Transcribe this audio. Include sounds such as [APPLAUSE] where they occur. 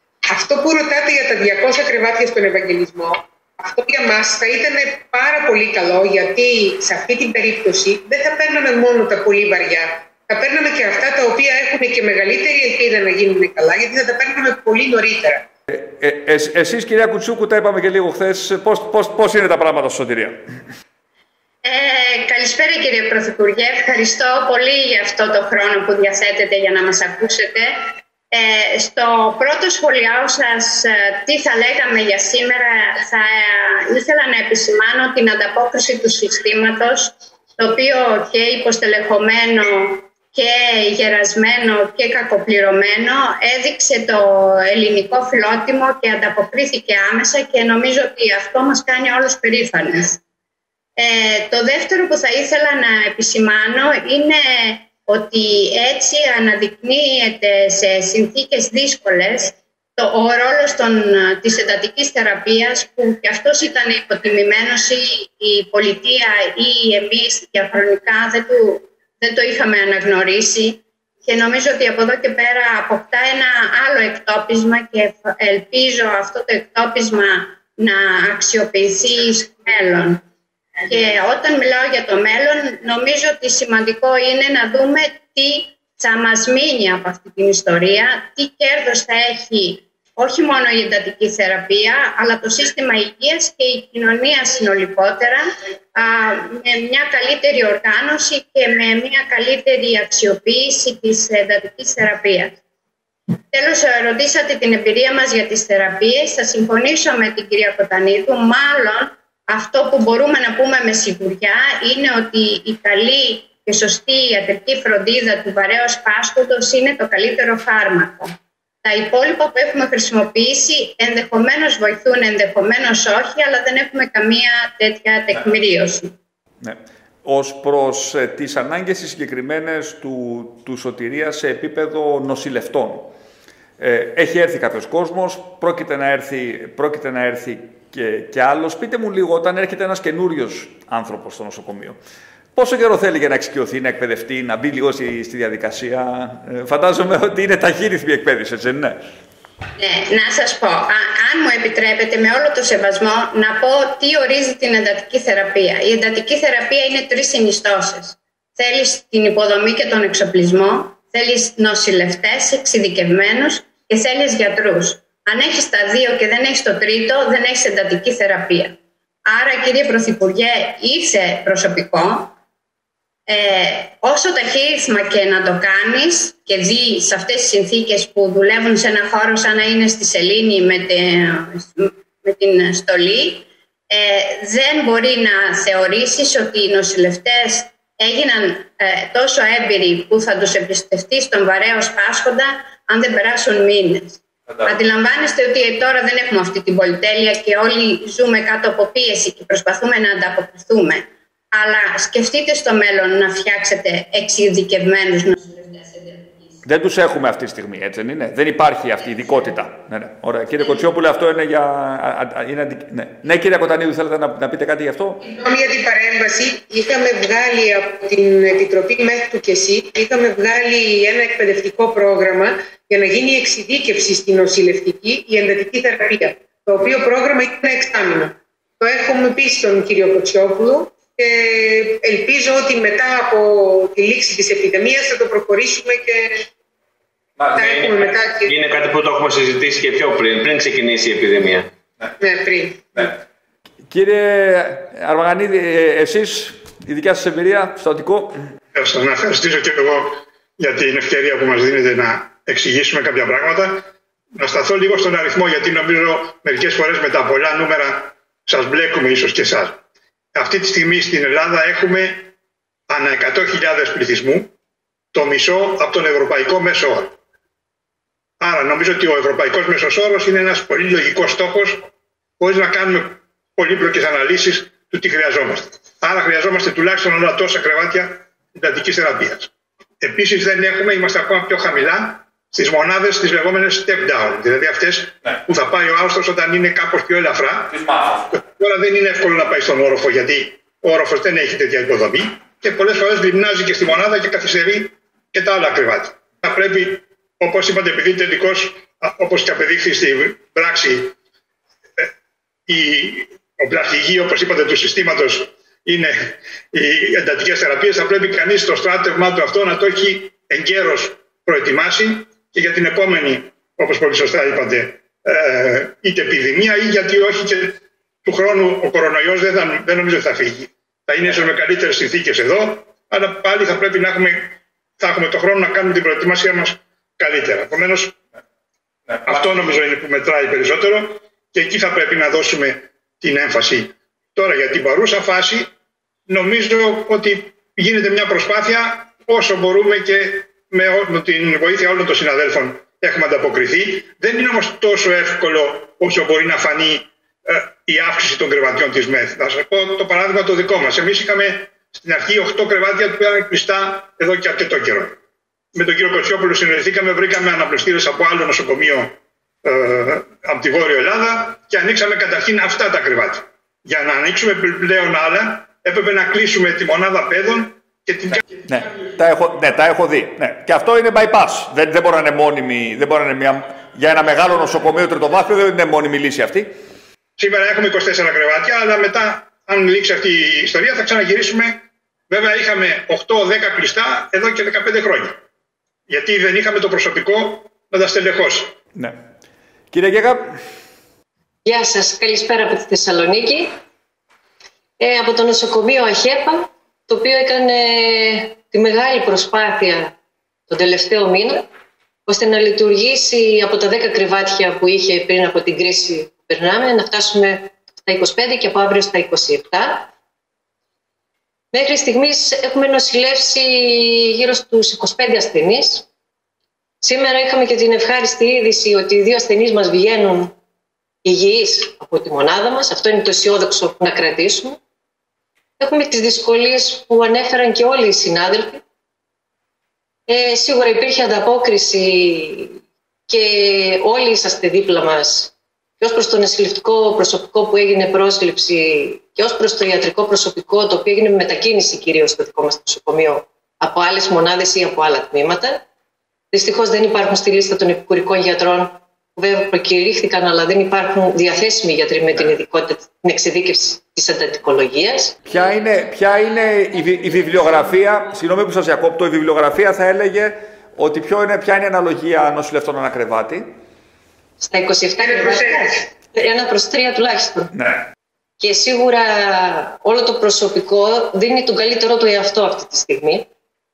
Αυτό που ρωτάτε για τα 200 κρεβάτια στον Ευαγγελισμό, Αυτό για μας θα ήταν πάρα πολύ καλό γιατί σε αυτή την περίπτωση δεν θα παίρναμε μόνο τα πολύ βαριά. Θα παίρναμε και αυτά τα οποία έχουν και μεγαλύτερη ελπίδα να γίνουν καλά γιατί θα τα παίρναμε πολύ νωρίτερα. Ε, ε, εσείς κυρία Κουτσούκου τα είπαμε και λίγο χθες. Πώς, πώς, πώς είναι τα πράγματα στο Σωτηρία; Ε, καλησπέρα κύριε Πρωθυπουργέ. Ευχαριστώ πολύ για αυτό το χρόνο που διαθέτετε για να μας ακούσετε. Ε, στο πρώτο σχολιάω σας ε, τι θα λέγαμε για σήμερα θα ε, ήθελα να επισημάνω την ανταπόκριση του συστήματος το οποίο και υποστελεχωμένο και γερασμένο και κακοπληρωμένο έδειξε το ελληνικό φιλότιμο και ανταποκρίθηκε άμεσα και νομίζω ότι αυτό μας κάνει όλους περήφανες. Ε, το δεύτερο που θα ήθελα να επισημάνω είναι ότι έτσι αναδεικνύεται σε συνθήκες δύσκολες το, ο ρόλος των, της εντατικής θεραπείας που και αυτός ήταν υποτιμημένος ή η πολιτεία ή εμείς διαχρονικά δεν, του, δεν το είχαμε αναγνωρίσει και νομίζω ότι από εδώ και πέρα αποκτά ένα άλλο εκτόπισμα και ελπίζω αυτό το εκτόπισμα να αξιοποιηθεί στο μέλλον. Και όταν μιλάω για το μέλλον, νομίζω ότι σημαντικό είναι να δούμε τι θα μας μείνει από αυτή την ιστορία, τι κέρδος θα έχει όχι μόνο η εντατική θεραπεία, αλλά το σύστημα υγείας και η κοινωνία συνολικότερα, με μια καλύτερη οργάνωση και με μια καλύτερη αξιοποίηση της εντατικής θεραπείας. Τέλος, ρωτήσατε την εμπειρία μας για τις θεραπείες. Θα συμφωνήσω με την κυρία Κοτανίδου. Μάλλον αυτό που μπορούμε να πούμε με σιγουριά είναι ότι η καλή και σωστή ιατρική φροντίδα του βαρέως πάσχοντος είναι το καλύτερο φάρμακο. Τα υπόλοιπα που έχουμε χρησιμοποιήσει ενδεχομένως βοηθούν, ενδεχομένως όχι, αλλά δεν έχουμε καμία τέτοια τεκμηρίωση. Ναι. Ως προς ε, τις ανάγκες συγκεκριμένες του, του σωτηρία σε επίπεδο νοσηλευτών. Ε, έχει έρθει κάποιος κόσμος, πρόκειται να έρθει, πρόκειται να έρθει και, και άλλος. Πείτε μου λίγο, όταν έρχεται ένας καινούριος άνθρωπος στο νοσοκομείο, πόσο καιρό θέλει για να εξοικειωθεί, να εκπαιδευτεί, να μπει λίγο στη, διαδικασία; Ε, φαντάζομαι [LAUGHS] ότι είναι ταχύρυθμη εκπαίδευση, έτσι δεν είναι; Ναι, να σας πω, αν μου επιτρέπετε με όλο το σεβασμό να πω τι ορίζει την εντατική θεραπεία. Η εντατική θεραπεία είναι τρεις συνιστώσεις. Θέλεις την υποδομή και τον εξοπλισμό, θέλεις νοσηλευτές εξειδικευμένους και θέλεις γιατρούς. Αν έχεις τα δύο και δεν έχεις το τρίτο, δεν έχεις εντατική θεραπεία. Άρα, κύριε Πρωθυπουργέ, ήρθε προσωπικό. Ε, όσο ταχύριθμα και να το κάνεις και δεις σε αυτές τις συνθήκες που δουλεύουν σε ένα χώρο σαν να είναι στη σελήνη με, με την στολή, ε, δεν μπορεί να θεωρήσεις ότι οι νοσηλευτές έγιναν ε, τόσο έμπειροι που θα τους εμπιστευτεί στον βαρέο πάσχοντα αν δεν περάσουν μήνες. Αντιλαμβάνεστε ότι τώρα δεν έχουμε αυτή την πολυτέλεια και όλοι ζούμε κάτω από πίεση και προσπαθούμε να ανταποκριθούμε. Αλλά σκεφτείτε στο μέλλον να φτιάξετε εξειδικευμένους νοσηλευτές δεν τους έχουμε αυτή τη στιγμή, έτσι δεν είναι; Δεν υπάρχει αυτή η ειδικότητα. Ναι, ναι. Ωραία. Κύριε Κοτσιόπουλε, αυτό είναι για. Είναι... Ναι. ναι, κύριε Κοτανίδου, θέλετε να, να πείτε κάτι γι' αυτό; Για την παρέμβαση, είχαμε βγάλει από την Επιτροπή μέχρι του και εσύ, είχαμε βγάλει ένα εκπαιδευτικό πρόγραμμα για να γίνει εξειδίκευση στην νοσηλευτική η εντατική θεραπεία. Το οποίο πρόγραμμα ήταν εξάμεινο. Το έχουμε πει στον κύριο Κοτσιόπουλο και ελπίζω ότι μετά από τη λήξη της επιδημίας θα το προχωρήσουμε και θα ναι, έχουμε είναι, μετά... Και... Είναι κάτι που το έχουμε συζητήσει και πιο πριν, πριν ξεκινήσει η επιδημία. Ναι, πριν. Ναι. Κύριε Αρμαγανίδη, εσείς, η δικιά σας εμπειρία στο Αττικό; Ευχαριστώ. Να ευχαριστήσω και εγώ για την ευκαιρία που μας δίνετε να εξηγήσουμε κάποια πράγματα. Να σταθώ λίγο στον αριθμό, γιατί νομίζω μερικές φορές με τα πολλά νούμερα σας μπλέκουμε ίσως και εσάς. Αυτή τη στιγμή στην Ελλάδα έχουμε ανά 100.000 πληθυσμού το μισό από τον ευρωπαϊκό μέσο όρο. Άρα νομίζω ότι ο ευρωπαϊκός μέσος όρος είναι ένας πολύ λογικός στόχος χωρίς να κάνουμε πολύπλοκες αναλύσεις του τι χρειαζόμαστε. Άρα χρειαζόμαστε τουλάχιστον όλα τόσα κρεβάτια εντατικής θεραπείας. Επίσης δεν έχουμε, είμαστε ακόμα πιο χαμηλά στις μονάδες τι λεγόμενες step down, δηλαδή αυτές ναι. που θα πάει ο άρρωστος όταν είναι κάπως πιο ελαφρά. Τώρα δεν είναι εύκολο να πάει στον όροφο γιατί ο όροφος δεν έχει τέτοια υποδομή και πολλές φορές λιμνάζει και στη μονάδα και καθυστερεί και τα άλλα κρεβάτια. Θα πρέπει, όπως είπατε, επειδή τελικώ, όπως και απεδείχθη στην πράξη, ε, η ο πλαστική, όπως είπατε, του συστήματος είναι οι εντατικές θεραπείες, θα πρέπει κανείς το στράτευμά του αυτό να το έχει εγκαίρως προετοιμάσει και για την επόμενη, όπως πολύ σωστά είπατε, ε, είτε επιδημία ή γιατί όχι και του χρόνου ο κορονοϊός δεν, θα, δεν νομίζω θα φύγει. Θα είναι ίσως με καλύτερες συνθήκες εδώ, αλλά πάλι θα πρέπει να έχουμε, θα έχουμε το χρόνο να κάνουμε την προετοιμασία μας καλύτερα. Επομένως, αυτό νομίζω είναι που μετράει περισσότερο και εκεί θα πρέπει να δώσουμε την έμφαση. Τώρα για την παρούσα φάση νομίζω ότι γίνεται μια προσπάθεια όσο μπορούμε και με την βοήθεια όλων των συναδέλφων έχουμε ανταποκριθεί. Δεν είναι όμως τόσο εύκολο όσο μπορεί να φανεί ε, η αύξηση των κρεβατιών της ΜΕΘ. Θα σας πω το παράδειγμα το δικό μας. Εμείς είχαμε στην αρχή 8 κρεβάτια που ήταν κλειστά εδώ και αρκετό καιρό. Με τον κύριο Κοτσιόπουλο συνεργηθήκαμε, βρήκαμε αναπληστήρες από άλλο νοσοκομείο ε, από τη Βόρεια Ελλάδα και ανοίξαμε καταρχήν αυτά τα κρεβάτια. Για να ανοίξουμε πλέον άλλα έπρεπε να κλείσουμε τη μονάδα παιδών και την... Ναι, τα έχω, ναι, τα έχω δει. Ναι. Και αυτό είναι bypass. Δεν, δεν μπορεί να είναι μόνιμη, δεν μπορεί να είναι μια... Για ένα μεγάλο νοσοκομείο τριτοβάθμιο δεν είναι μόνιμη λύση αυτή. Σήμερα έχουμε 24 κρεβάτια, αλλά μετά, αν λήξει αυτή η ιστορία, θα ξαναγυρίσουμε. Βέβαια, είχαμε 8-10 κλειστά εδώ και 15 χρόνια. Γιατί δεν είχαμε το προσωπικό να τα στελεχώσει. Ναι. Κύριε Γέγα. Γεια σας. Καλησπέρα από τη Θεσσαλονίκη. Ε, από το νοσοκομείο ΑΧΕΠΑ, το οποίο έκανε τη μεγάλη προσπάθεια τον τελευταίο μήνα, ώστε να λειτουργήσει από τα 10 κρεβάτια που είχε πριν από την κρίση που περνάμε, να φτάσουμε στα 25 και από αύριο στα 27. Μέχρι στιγμής έχουμε νοσηλεύσει γύρω στους 25 ασθενείς. Σήμερα είχαμε και την ευχάριστη είδηση ότι οι δύο ασθενείς μας βγαίνουν υγιείς από τη μονάδα μας. Αυτό είναι το αισιόδοξο να κρατήσουμε. Έχουμε τις δυσκολίες που ανέφεραν και όλοι οι συνάδελφοι. Ε, σίγουρα υπήρχε ανταπόκριση και όλοι είσαστε δίπλα μας και ως προς το νοσηλευτικό προσωπικό που έγινε πρόσληψη και ως προς το ιατρικό προσωπικό το οποίο έγινε μετακίνηση κυρίως στο δικό μας νοσοκομείο από άλλες μονάδες ή από άλλα τμήματα. Δυστυχώς δεν υπάρχουν στη λίστα των επικουρικών γιατρών που βέβαια προκηρύχθηκαν, αλλά δεν υπάρχουν διαθέσιμοι γιατροί με την ειδικότητα, την εξειδίκευση της εντατικολογίας. Ποια είναι, ποια είναι η, η βιβλιογραφία, συγγνώμη που σας διακόπτω, η βιβλιογραφία θα έλεγε ότι ποιο είναι, ποια είναι η αναλογία νοσηλευτών ανακρεβάτη; Στα 27 ένα προς τρία τουλάχιστον. Ναι. Και σίγουρα όλο το προσωπικό δίνει τον καλύτερό του εαυτό αυτή τη στιγμή.